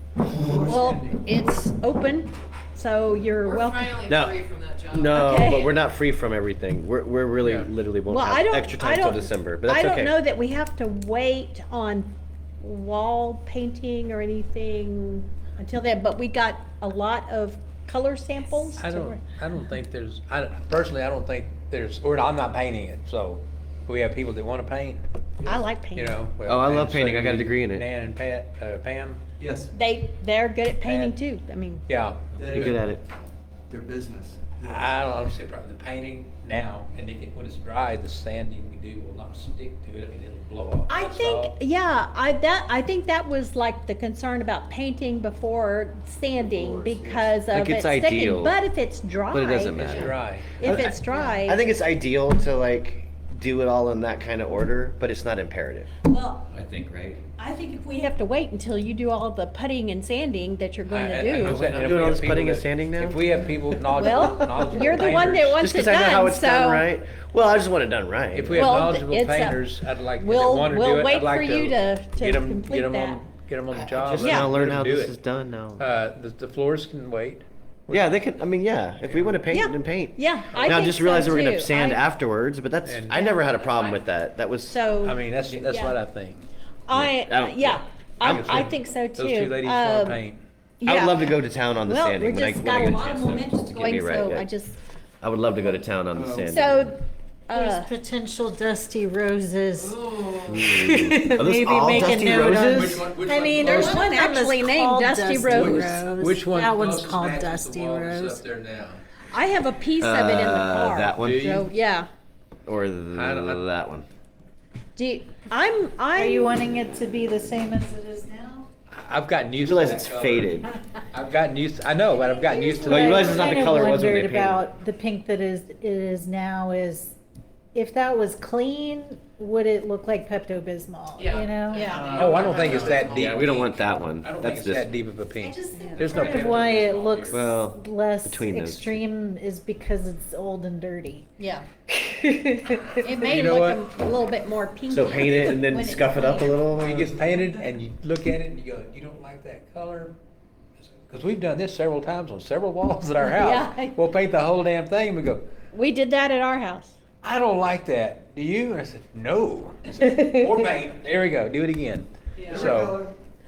Well, it's open, so you're We're welcome. finally No. free from that job. No, Okay. but we're not free from everything. We're, we're really Yeah. literally won't Well, I have don't, extra I time till don't. December, but that's I don't know okay. that we have to wait on wall painting or anything until then, but we got a lot of color samples. I to- don't, I don't think there's, I, personally, I don't think there's, or I'm not painting it, so, we have people that wanna paint, I like you painting. know? Oh, I and love so painting. I got a you- degree in it. Dan and Pat, uh, Pam, Yes, They, they're good at painting Bad. too, I mean, yeah. They're You're good at it. their business. I don't understand probably the painting now, and then when it's dry, the sanding we do will not stick to it, I mean, it'll blow off. I That's think, all. yeah, I, that, I think that was like the concern about painting before sanding Before, yes. because Like, of it it's sticking, ideal, but if it's dry. it doesn't It's matter. dry. If I- it's dry. I think it's ideal to like do it all in that kind of order, but it's not imperative. Well, I think, right? I think if we have to wait until you do all the putting and sanding that you're going I- to I- I'm do. saying I'm if doing we all have this people putting and that- sanding now? If we have people knowledgeable, Well, knowledgeable you're the one that painters- wants Just it because I know how done, it's done so right. Well, I just want it done right. If we have Well, knowledgeable it's a- painters, I'd like, if they we'll, wanna do we'll it, wait I'd for like you to. to, Get them, get to complete them that. on, get 'em on the I job. just let Yeah. now 'em- learn let 'em how do this it. is done now. Uh, the, the floors can wait. yeah, they can. I mean, yeah. If we want to paint, Yeah. then paint. Yeah, I now think just realize so that we're too. gonna sand I- afterwards, but that's And- I never had a problem with that. That was I So, mean, that's, that's Yeah. what I think. I, I don't- yeah, I I, guess I we- think so too. Those two ladies wanna Um, paint. I yeah. would love to go to town on the Well, sanding. we're when I- just when I got a get lot of chance to- momentum to get me going, right, so yeah. I just, I would love to go to town on the Oh. sanding. so, uh, There's potential dusty roses. Ooh. Maybe all make a dusty note of- roses? Which one- I mean, there's There's one one that was actually named called Dusty Dusty Rose. Rose. Which one? That one's closest called matches the Dusty wall that's Rose. Up there now. I have a piece of it in the Uh, car. That Do one you? So, yeah. or th- I don't- I- that one? Do you, I'm, Are you I'm, wanting it to be the same as it is now? I've gotten You used to realize that it's color. faded. I've gotten used, I know, but I've gotten used to Well, you that. realize it's not the color it was when they Wondered painted it. about the pink that is, it is now is, if that was clean, would it look like Pepto-Bismol, you Yeah. know? yeah. Oh, I don't think it's that deep. Yeah, we don't want that one. I don't think That's it's just that deep of a pink. think There's no part of Pepto-Bismol why it here. looks Well, less between those two. extreme is because it's old and dirty. Yeah. It may You know look a little bit more pinky. so paint it and when then it's scuff it up a clean. little. When it gets painted and you look at it and you go, you don't like that color? Because we've done this several times on several walls at our house. Yeah. We'll paint the whole damn thing and we go, We did that at our house. I don't like that. Do you? And I said, no. I said, More paint. There we go. Do it again. Yeah. So,